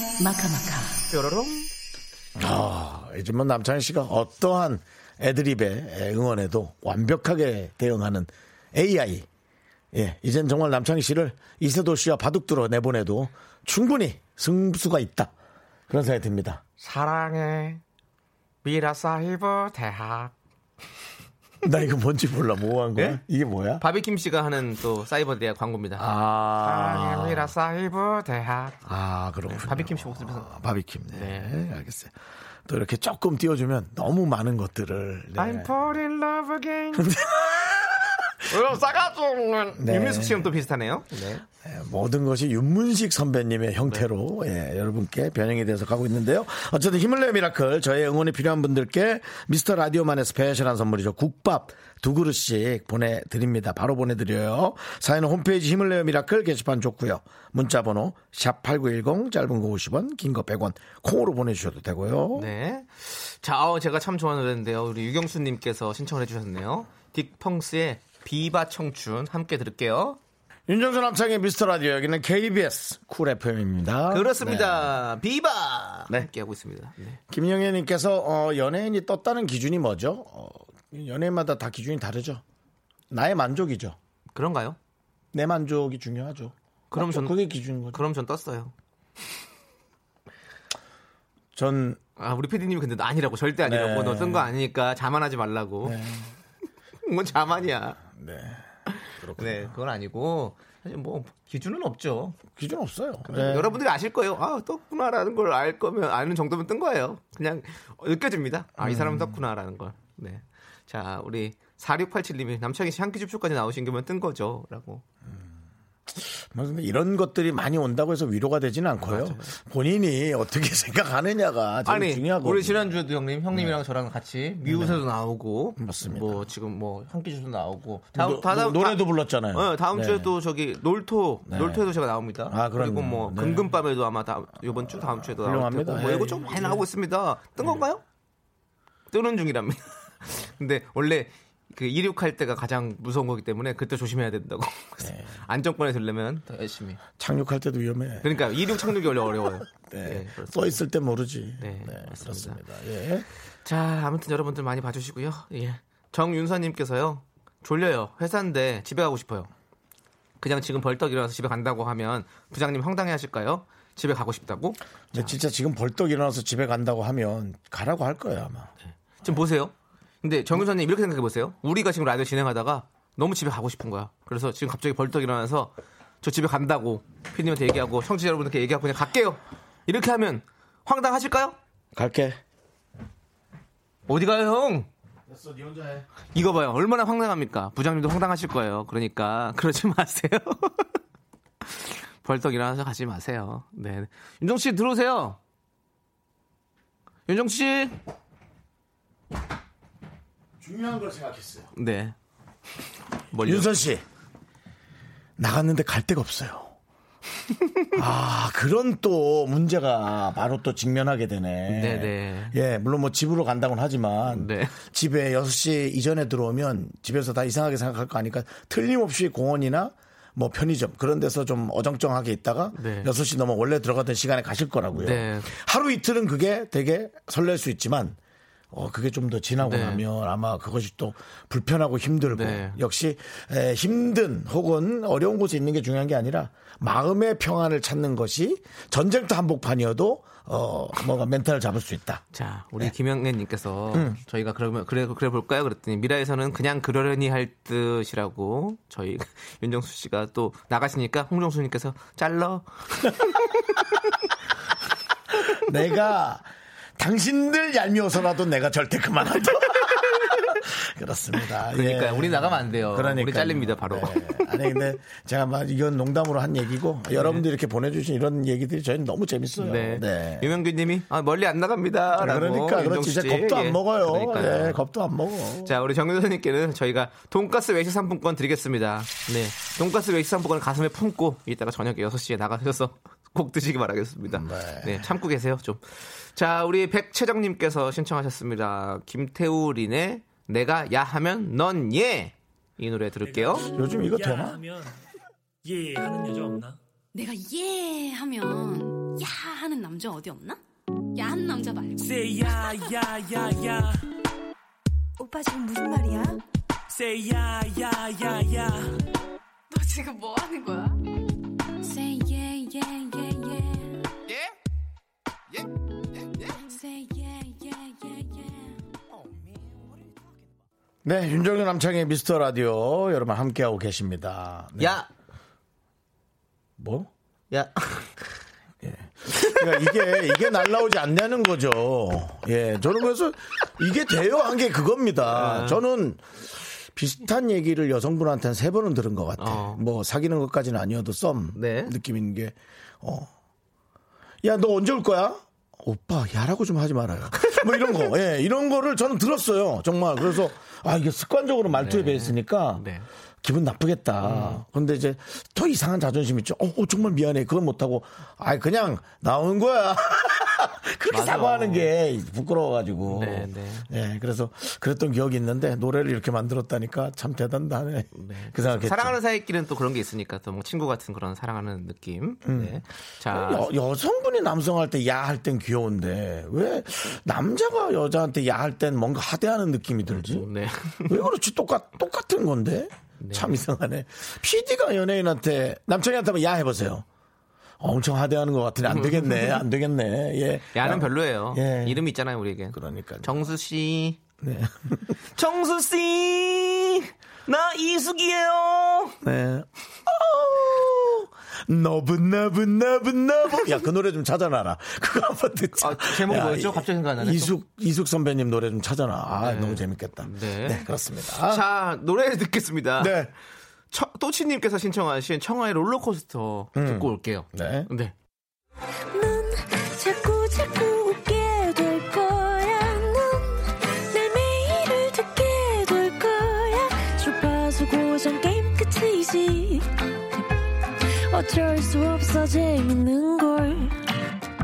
마카마카 뾰로롱. 아, 요즘은 남창희 씨가 어떠한 애드립의 응원에도 완벽하게 대응하는 AI. 예, 이젠 정말 남창희 씨를 이세돌 씨와 바둑두러 내보내도 충분히 승수가 있다. 그런 생각이 듭니다. 사랑해. 미라 사이버 대학. 나 이거 뭔지 몰라. 뭐 한 거야? 예? 이게 뭐야? 바비킴 씨가 하는 또 사이버 대학 광고입니다. 아, 미라 사이버 대학. 아, 그렇군요. 바비킴 씨 목소리에서 아, 바비킴. 네, 알겠어요. 또 이렇게 조금 띄워주면 너무 많은 것들을. 네. I'm fall in love again. 어, 싸가지 없는 네. 윤민숙 씨랑 또 비슷하네요. 네. 예, 모든 것이 윤문식 선배님의 형태로 예, 여러분께 변형이 돼서 가고 있는데요. 어쨌든 힘을 내요 미라클 저의 응원이 필요한 분들께 미스터 라디오만의 스페셜한 선물이죠. 국밥 두 그릇씩 보내드립니다. 바로 보내드려요. 사연은 홈페이지 힘을 내요 미라클 게시판 좋고요. 문자번호 샵 8910 짧은 거 50원 긴 거 100원 콩으로 보내주셔도 되고요. 네. 자, 어, 제가 참 좋아하는 노래인데요. 우리 유경수님께서 신청을 해주셨네요. 딕펑스의 비바 청춘 함께 들을게요. 윤정수 남창의 미스터 라디오 여기는 KBS 쿨 FM입니다. 그렇습니다. 비바 네. 함께 하고 있습니다. 네. 김영애님께서 어, 연예인이 떴다는 기준이 뭐죠? 어, 연예인마다 다 기준이 다르죠. 나의 만족이죠. 그런가요? 내 만족이 중요하죠. 그럼? 전- 그게 기준인 거죠. 그럼 전 떴어요. 전 아, 우리 PD님이 근데 아니라고 절대 아니라고 네. 너뜬 거 아니니까 자만하지 말라고. 뭔 자만이야. 네. 네, 그건 아니고 사실 뭐 기준은 없죠. 기준 없어요. 네. 여러분들이 아실 거예요. 아, 떴구나라는 걸 알 거면 아는 정도면 뜬 거예요. 그냥 느껴집니다. 아, 이 음. 사람은 떴구나라는 걸. 네. 자, 우리 4687님이 남창희 씨 한 끼 줍쇼까지 나오신 게면 뜬 거죠. 라고. 뭐 이런 것들이 많이 온다고 해서 위로가 되지는 않고요. 본인이 어떻게 생각하느냐가 제일 아니, 중요하고. 우리 지난주에도 형님, 형님이랑 저랑 같이 미우새도 나오고. 네. 맞습니다. 뭐 지금 뭐 한끼 줍도 나오고. 다음, 노, 다음, 노래도 다- 불렀잖아요. 어, 다음 네. 주에 또 저기 놀토, 놀토에도 제가 나옵니다. 아, 그리고. 뭐 네. 금금밤에도 아마 다, 이번 주 다음 주에도 훌륭합니다. 테고 뭐 이거 예, 좀 많이 예. 나오고 있습니다. 뜬 건가요? 뜨는 중이랍니다. 근데 원래 그 이륙할 때가 가장 무서운 거기 때문에 그때 조심해야 된다고. 네. 안정권에 들려면 더 열심히. 착륙할 때도 위험해. 그러니까 이륙 착륙이 원래 어려워요. 네. 네, 그렇습니다. 써 있을 때 모르지. 네, 네, 맞습니다. 그렇습니다. 예. 자, 아무튼 여러분들 많이 봐 주시고요. 예. 정윤서 님께서요. 졸려요. 회사인데 집에 가고 싶어요. 그냥 지금 벌떡 일어나서 집에 간다고 하면 부장님 황당해 하실까요? 집에 가고 싶다고? 근데 진짜 지금 벌떡 일어나서 집에 간다고 하면 가라고 할 거예요 아마. 지금 보세요. 근데 정윤서님 이렇게 생각해 보세요. 우리가 지금 라디오 진행하다가 너무 집에 가고 싶은 거야. 그래서 지금 갑자기 벌떡 일어나서 저 집에 간다고 피디님한테 얘기하고 청취자 여러분께 얘기하고 그냥 갈게요. 이렇게 하면 황당하실까요? 갈게. 어디 가요, 형? 됐어, 네 혼자 해. 이거 봐요. 얼마나 황당합니까? 부장님도 황당하실 거예요. 그러니까 그러지 마세요. 벌떡 일어나서 가지 마세요. 네. 윤정 씨 들어오세요. 윤정 씨. 중요한 걸 생각했어요. 네. 멀리 윤선 씨 나갔는데 갈 데가 없어요. 아 그런 또 문제가 바로 또 직면하게 되네. 네네. 예 물론 뭐 집으로 간다고는 하지만 네. 집에 6시 이전에 들어오면 집에서 다 이상하게 생각할 거 아니까 틀림없이 공원이나 뭐 편의점 그런 데서 좀 어정쩡하게 있다가 네. 6시 넘어 원래 들어가던 시간에 가실 거라고요. 네. 하루 이틀은 그게 되게 설렐 수 있지만 어, 그게 좀 더 지나고 네. 나면 아마 그것이 또 불편하고 힘들고 네. 역시 에, 힘든 혹은 어려운 곳에 있는 게 중요한 게 아니라 마음의 평안을 찾는 것이 전쟁터 한복판이어도 어, 뭔가 멘탈을 잡을 수 있다. 자, 우리 네. 김영애님께서 음. 저희가 그러면 그래 그래 볼까요? 그랬더니 미라에서는 그냥 그러려니 할 듯이라고 저희 윤정수 씨가 또 나가시니까 홍정수님께서 잘러 내가 당신들 얄미워서라도 내가 절대 그만 한다. 그렇습니다. 그러니까 예. 우리 나가면 안 돼요. 그러니까요. 우리 잘립니다 바로. 네. 아니 근데 제가 막 이건 농담으로 한 얘기고 여러분들이 이렇게 보내주신 이런 얘기들이 저희는 너무 재밌어요. 네. 네. 유명규님이 아, 멀리 안 나갑니다. 그러니까 그렇지 이제 겁도 안 먹어요. 그러니까요. 예, 겁도 안 먹어. 자, 우리 정윤선님께는 저희가 돈가스 외식 상품권 드리겠습니다. 네. 돈가스 외식 상품권 가슴에 품고 이따가 저녁에 6시에 나가셔서 꼭 드시기 바라겠습니다. 네. 참고 계세요, 좀. 자, 우리 백채정님께서 신청하셨습니다. 김태우린의 내가 야 하면 넌 예! 이 노래 들을게요. 요즘 이거 야 되나? 하면 예 하는 여자 없나? 내가 예 하면 야 하는 남자 어디 없나? 야한 남자 말고 Say 야 야 야 야 오빠 지금 무슨 말이야? Say 야 야 야 야 너 지금 뭐 하는 거야? 네, 윤정규 남창의 미스터 라디오 여러분 함께하고 계십니다. 네. 야! 뭐? 야! 그러니까 이게 이게 날라오지 않냐는 거죠. 예, 저는 그래서 이게 돼요 한 게 그겁니다. 네. 저는 비슷한 얘기를 여성분한테는 세 번은 들은 것 같아. 어. 뭐 사귀는 것까지는 아니어도 썸 네. 느낌인 게, 어, 야 너 언제 올 거야? 오빠 야라고 좀 하지 말아요. 뭐 이런 거, 예, 이런 거를 저는 들었어요. 정말 그래서 아 이게 습관적으로 말투에 네. 배했으니까 네. 기분 나쁘겠다. 그런데 이제 더 이상한 자존심 있죠. 어, 어, 정말 미안해. 그건 못하고, 아 그냥 나오는 거야. 그렇게 맞아. 사과하는 게 부끄러워가지고. 네, 네. 예, 그래서 그랬던 기억이 있는데 노래를 이렇게 만들었다니까 참 대단하네. 그 생각했죠. 사랑하는 사이끼리는 또 그런 게 있으니까 또 뭐 친구 같은 그런 사랑하는 느낌. 네. 자, 여, 여성분이 남성할 때 야 할 땐 귀여운데 왜 남자가 여자한테 야 할 땐 뭔가 하대하는 느낌이 들지? 네. 왜 그렇지? 똑같 똑같은 건데 참 이상하네. PD가 연예인한테 남창희한테 야 해보세요. 어, 엄청 하대하는 것 같으니 안 되겠네, 안 되겠네. 예. 야는 야, 별로예요. 예. 이름이 있잖아요, 우리에겐. 그러니까. 정수 씨. 네. 정수 씨. 나 이숙이에요. 네. 너분 너분 너분 너분 야그 노래 좀 찾아놔라 그거 한번 듣자 아, 제목이 야, 뭐였죠? 이- 갑자기 생각 안 나네. 이숙 이숙 선배님 노래 좀 찾아놔 아 네. 너무 재밌겠다 네. 네, 그렇습니다 자, 노래 듣겠습니다. 네. 처- 또치님께서 신청하신 청하의 롤러코스터 듣고 올게요. 네. 네. 넌 자꾸 자꾸 웃게 될 거야. 넌내 매일을 듣게 될 거야. 주파수 고정 게임 끝이지. 어쩔 수 없어 재밌는 걸.